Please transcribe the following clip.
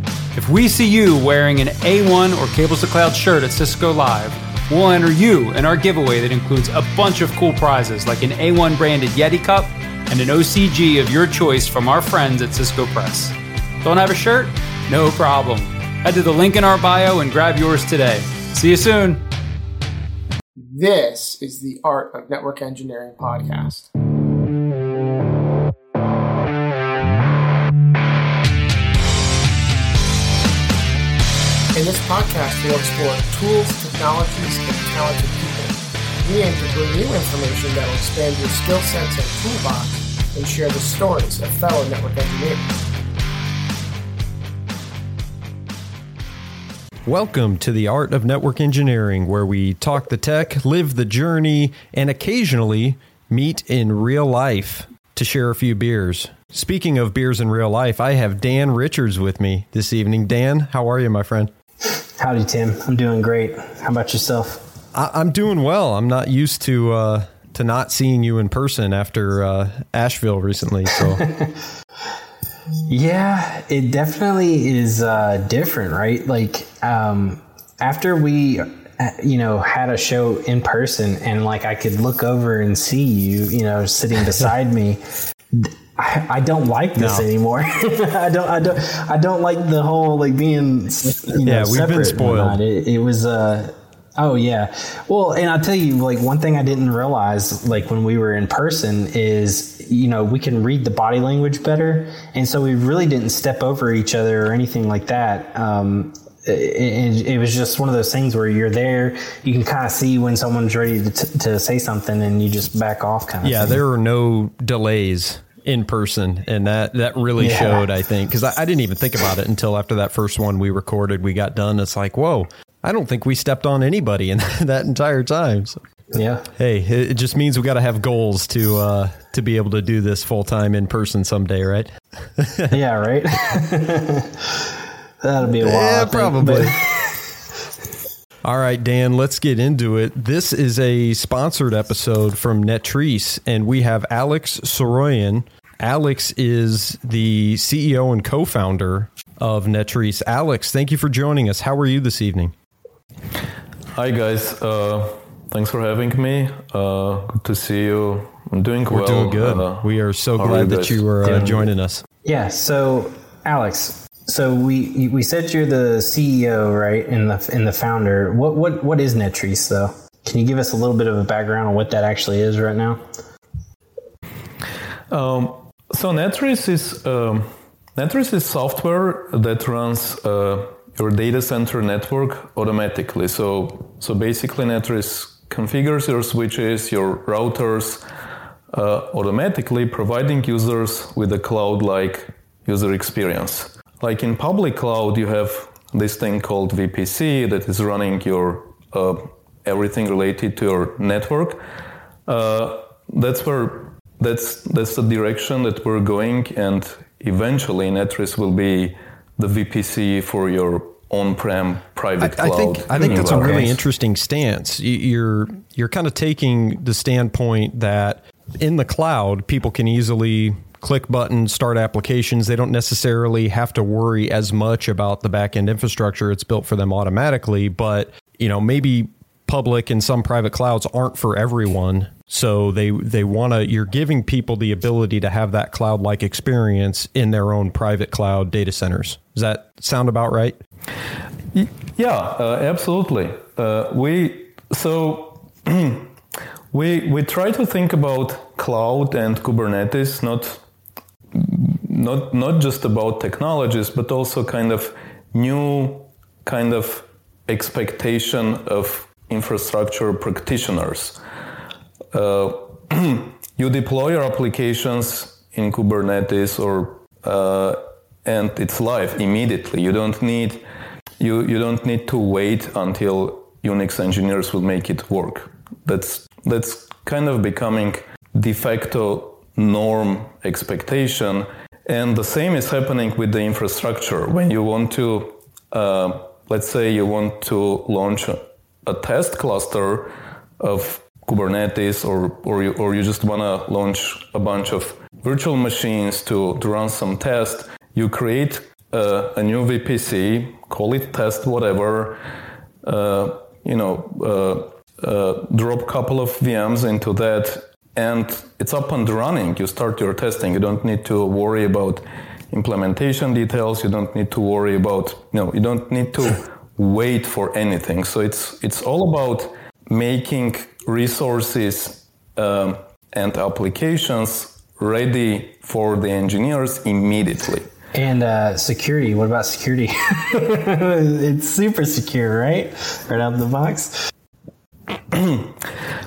If we see you wearing an A1 or Cables to Cloud shirt at Cisco Live, we'll enter you in our giveaway that includes a bunch of cool prizes like an A1 branded Yeti cup and an OCG of your choice from our friends at Cisco Press. Don't have a shirt? No problem. Head to the link in our bio and grab yours today. See you soon. This is the Art of Network Engineering podcast. Podcast, we'll explore tools, technologies, and talented people. We aim to bring you information that will expand your skill sets and toolbox and share the stories of fellow network engineers. Welcome to the Art of Network Engineering, where we talk the tech, live the journey, and occasionally meet in real life to share a few beers. Speaking of beers in real life, I have Dan Richards with me this evening. Dan, how are you, my friend? Howdy, Tim. I'm doing great. How about yourself? I- I'm doing well. I'm not used to uh, to not seeing you in person after uh, Asheville recently. So Yeah, it definitely is uh, different, right? Like um, after we, uh, you know, had a show in person, and like I could look over and see you, you know, sitting beside me. I, I don't like this No. anymore. I don't. I don't. I don't like the whole like being. You know, Yeah, we've been spoiled. It, it was. Uh, oh yeah. Well, and I'll tell you, like one thing I didn't realize, like when we were in person, is you know we can read the body language better, and so we really didn't step over each other or anything like that. Um, it, it, it was just one of those things where you're there, you can kind of see when someone's ready to, t- to say something, and you just back off, kind of. yeah, thing. there are no delays in person, and that that really Yeah. showed. I think because I, I didn't even think about it until after that first one we recorded, we got done. It's like, whoa, I don't think we stepped on anybody in that entire time. So, Yeah. hey, it, just means we got to have goals to uh, to be able to do this full time in person someday, right? Yeah. Right. That'll be a while. Yeah, think, probably. All right, Dan, let's get into it. This is a sponsored episode from Netris, and we have Alex Saroyan. Alex is the CEO and co founder of Netris. Alex, thank you for joining us. How are you this evening? Hi guys, uh, thanks for having me. Uh, good to see you. I'm doing We're well. doing good. Uh, we are so glad you that guys? you are uh, joining us. Yeah. So, Alex, so we we said you're the CEO, right, and the and the founder. What what what is Netris though? Can you give us a little bit of a background on what that actually is right now? Um, so Netris is um, is software that runs uh, your data center network automatically. So so basically, Netris configures your switches, your routers uh, automatically, providing users with a cloud-like user experience. Like in public cloud, you have this thing called VPC that is running your uh, everything related to your network. Uh, that's where that's that's the direction that we're going, and eventually Netris will be the VPC for your on-prem private I cloud. think I think that's a really interesting stance. You- You're you're kind of taking the standpoint that in the cloud, people can easily click buttons, start applications. They don't necessarily have to worry as much about the back end infrastructure. It's built for them automatically. But you know, maybe public and some private clouds aren't for everyone. So they they want to. You're giving people the ability to have that cloud like experience in their own private cloud data centers. Does that sound about right? Yeah, uh, absolutely. Uh, we so we we try to think about cloud and Kubernetes not not not just about technologies, but also kind of new kind of expectation of infrastructure practitioners. Uh, you deploy your applications in Kubernetes or uh, and it's live immediately. You don't need you you don't need to wait until Unix engineers will make it work. That's that's kind of becoming de facto norm expectation. And the same is happening with the infrastructure. When you want to, uh, let's say, you want to launch a, a test cluster of Kubernetes or or you, or you just want to launch a bunch of virtual machines to, to run some tests, you create uh, a new VPC, call it test whatever, uh, you know, uh, uh, drop a couple of VMs into that, and it's up and running. You start your testing. You don't need to worry about implementation details. You don't need to worry about, you know, you don't need to wait for anything. So it's it's all about making resources um, and applications ready for the engineers immediately. And uh, security. What about security? it's super secure, right? Right out of the box.